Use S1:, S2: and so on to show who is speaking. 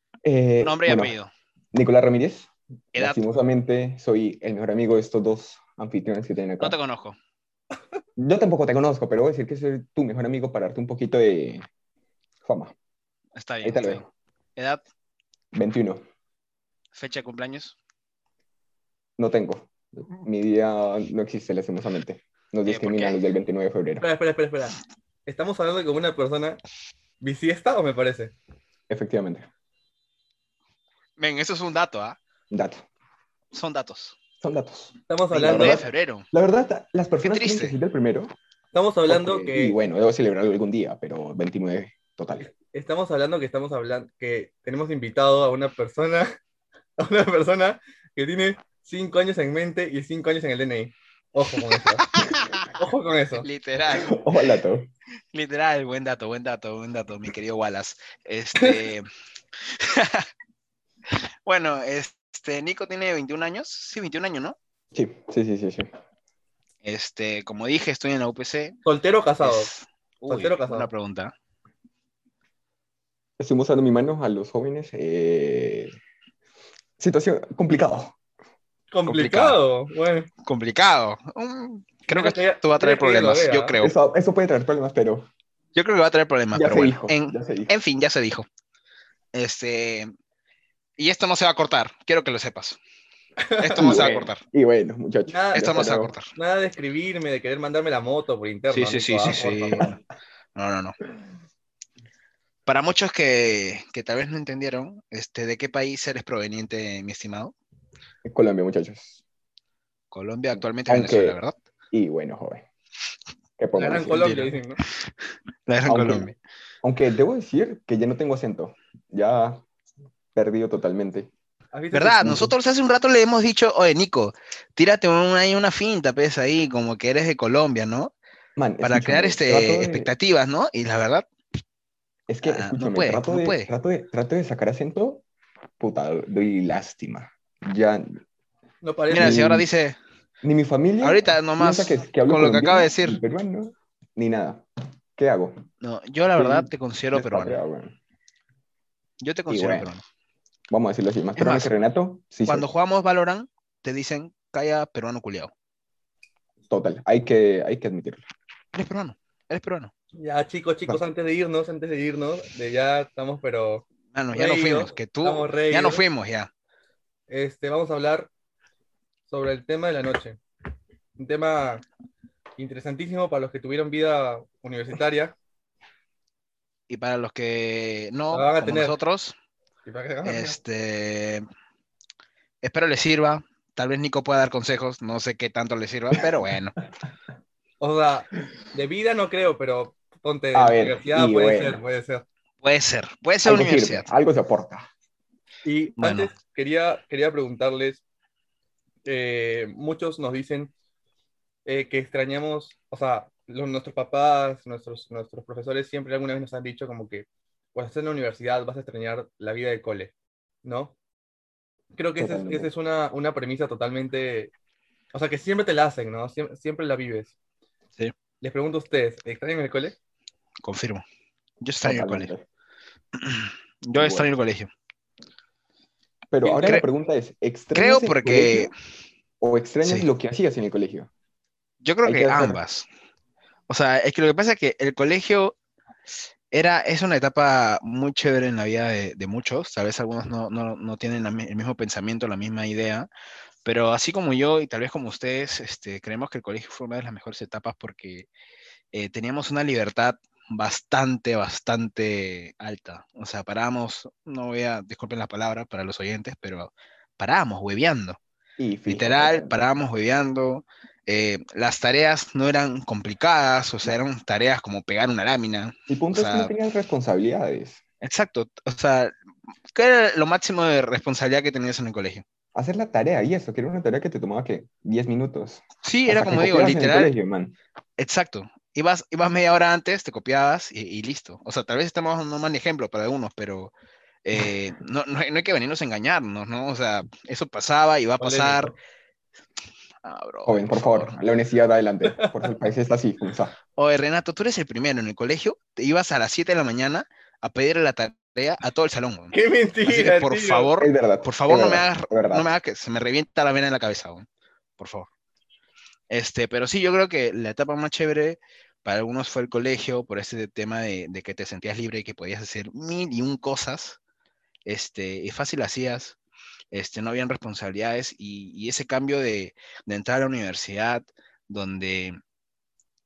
S1: Eh,
S2: Nombre y
S1: bueno,
S2: apellido.
S1: Nicolás Ramírez.
S2: Edad.
S1: Lastimosamente, soy el mejor amigo de estos dos anfitriones que tienen acá.
S2: No te conozco.
S1: Yo tampoco te conozco, pero voy a decir que soy tu mejor amigo para darte un poquito de fama.
S2: Está bien.
S1: Ahí
S2: está bien. Edad,
S1: 21.
S2: fecha de cumpleaños.
S1: No tengo. Mi día no existe, lastimosamente. Nos
S2: Eh,
S1: discriminan los del 29 de febrero.
S3: Espera, espera, espera, espera. Estamos hablando como una persona bisiesta o me parece.
S1: Efectivamente.
S2: Ven, eso es un dato, ¿ah?
S1: Dato.
S2: Son datos.
S1: Son datos.
S3: Estamos
S2: 29
S3: hablando,
S2: de febrero.
S1: La verdad, las personas que el primero.
S3: estamos hablando
S1: porque-
S3: que
S1: Y bueno, debo celebrarlo algún día, pero 29 total.
S3: estamos hablando que estamos hablando que tenemos invitado a una persona, a una persona que tiene cinco años en mente y cinco años en el DNI. Ojo con eso. Ojo con eso.
S2: Literal.
S1: Ojo al dato.
S2: Literal, buen dato, buen dato, buen dato, mi querido Wallace. Este. bueno, este, Nico tiene 21 años. Sí, 21 años, ¿no?
S1: Sí, sí, sí, sí. sí.
S2: Este, como dije, estoy en la UPC.
S3: Soltero o casado.
S2: Es- Uy,
S3: Soltero o casado.
S2: Una pregunta.
S1: Estoy mostrando mi mano a los jóvenes. eh, Situación complicado.
S3: Complicado. Bueno.
S2: Complicado. Mm, creo que
S3: Creo que ya-
S2: esto va a traer problemas. Yo creo.
S1: Eso, eso puede traer problemas, pero
S2: Yo creo que va a traer problemas,
S1: ya
S2: pero
S1: se
S2: bueno.
S1: dijo.
S2: En,
S1: ya se dijo.
S2: en fin, ya se dijo. Este. Y esto no se va a cortar. Quiero que lo sepas. Esto no se va a cortar.
S1: Y bueno, muchachos.
S3: Nada,
S2: Esto no se va a cortar.
S3: Nada de escribirme, de querer mandarme la moto por interno.
S2: Sí, sí, sí, sí,
S3: ah,
S2: sí.
S3: por favor.
S2: No, no, no. Para muchos que, que tal vez no entendieron, este, ¿de qué país eres proveniente, mi estimado?
S1: Colombia, muchachos.
S2: Colombia, actualmente
S1: Aunque-
S2: Venezuela, ¿verdad?
S1: Y bueno, joven. ¿Qué
S3: La gran? Colombia, dicen, ¿no?
S2: La gran
S1: Aunque-
S2: Colombia.
S1: Aunque debo decir que ya no tengo acento. Ya perdido totalmente.
S3: ¿Has visto
S2: ¿Verdad? Nosotros hace un rato le hemos dicho, oye, Nico, tírate un- ahí una finta, pues, ahí, como que eres de Colombia, ¿no?
S1: Man,
S2: Para crear este,
S1: de-
S2: expectativas, ¿no? Y la verdad,
S1: Es que,
S2: Ah, no puede,
S1: trato,
S2: no
S1: de,
S2: puede.
S1: Trato, de, trato de sacar acento, puta, doy lástima. Ya,
S3: No parece.
S2: mira, si ahora dice,
S1: Ni mi familia.
S2: Ahorita nomás,
S1: piensa que, que hablo
S2: con lo que acaba de decir.
S1: ni peruano, ni nada. ¿Qué hago?
S2: No, yo la verdad te considero peruano.
S1: Bueno.
S2: Yo te considero
S1: bueno,
S2: peruano.
S1: Vamos a decirlo así. Más
S2: Es
S1: peruano
S2: más,
S1: que Renato. Sí,
S2: Cuando
S1: soy.
S2: jugamos Valorant, te dicen, calla peruano culiao.
S1: Total. Hay que, hay que admitirlo.
S2: Eres peruano, eres peruano.
S3: Ya, chicos, chicos, antes de irnos, antes de irnos, de ya estamos, pero
S2: Mano, ya no fuimos, que tú, ya no fuimos, ya.
S3: este, vamos a hablar sobre el tema de la noche. Un tema interesantísimo para los que tuvieron vida universitaria.
S2: Y para los que no,
S3: van a
S2: como
S3: tener.
S2: nosotros,
S3: Y para que
S2: este, espero les sirva. Tal vez Nico pueda dar consejos, no sé qué tanto le sirva, pero bueno.
S3: O sea, de vida no creo, pero ponte
S1: A ver,
S3: universidad
S1: y
S3: puede
S1: bueno.
S3: ser, puede ser.
S2: Puede ser, puede ser
S1: Algo sirve,
S2: universidad.
S1: algo se aporta.
S3: Y
S2: Bueno.
S3: antes quería, quería preguntarles, eh, muchos nos dicen eh, que extrañamos, o sea, los- nuestros papás, nuestros, nuestros profesores siempre alguna vez nos han dicho como que cuando estés en la universidad vas a extrañar la vida de cole, ¿no? Creo que esa es, esa es una, una premisa totalmente, o sea, que siempre te la hacen, ¿no? Siempre, siempre la vives.
S2: Sí.
S3: Les pregunto a ustedes, ¿extrañan el cole?
S2: Confirmo. Yo estoy en el colegio. Yo estoy en el colegio.
S1: Pero
S2: Yo
S1: ahora
S2: cre-
S1: la pregunta es, ¿extrañas
S2: Creo porque-
S1: o extrañas
S2: Sí.
S1: lo que hacías en el colegio?
S2: Yo creo que ambas. O sea, es que lo que pasa es que el colegio era, es una etapa muy chévere en la vida de, de muchos. Tal vez algunos no, no- no tienen la el mismo pensamiento, la misma idea. Pero así como yo y tal vez como ustedes, este, creemos que el colegio fue una de las mejores etapas porque eh, teníamos una libertad bastante, bastante alta. O sea, parábamos, no voy a, disculpen la palabra para los oyentes, pero parábamos hueveando.
S1: Y
S2: Literal, parábamos hueveando. eh, las tareas no eran complicadas, o sea, eran tareas como pegar una lámina.
S1: El punto
S2: o
S1: es que
S2: sea-
S1: no tenías responsabilidades.
S2: Exacto. O sea, ¿qué era lo máximo de responsabilidad que tenías en el colegio?
S1: Hacer la tarea y eso, que era una tarea que te tomaba, ¿qué? 10 minutos.
S2: Sí, era
S1: Hasta que
S2: como digo, literal.
S1: colegio, man.
S2: Exacto. Ibas, ibas media hora antes, te copiabas y, y listo. O sea, tal vez estamos dando un mal ejemplo para algunos, pero eh, no, no, hay, no hay que venirnos a engañarnos, ¿no? O sea, eso pasaba y va a pasar. Ah, bro,
S1: Joven, por favor, la honestidad adelante. Por el país está así, como está.
S2: Oye, Renato, tú eres el primero en el colegio, te ibas a las 7 de la mañana a pedirle la tarea a todo el salón. weón.
S3: ¡Qué mentira!
S2: Que, por
S3: tío!
S2: favor,
S1: Es verdad.
S2: por favor, no me, hagas, no me hagas que se me revienta la vena en la cabeza, weón. por favor. Este, pero sí, yo creo que la etapa más chévere para algunos fue el colegio, por ese tema de, de que te sentías libre y que podías hacer mil y un cosas, este, y fácil hacías, este, no habían responsabilidades, y, y ese cambio de, de entrar a la universidad, donde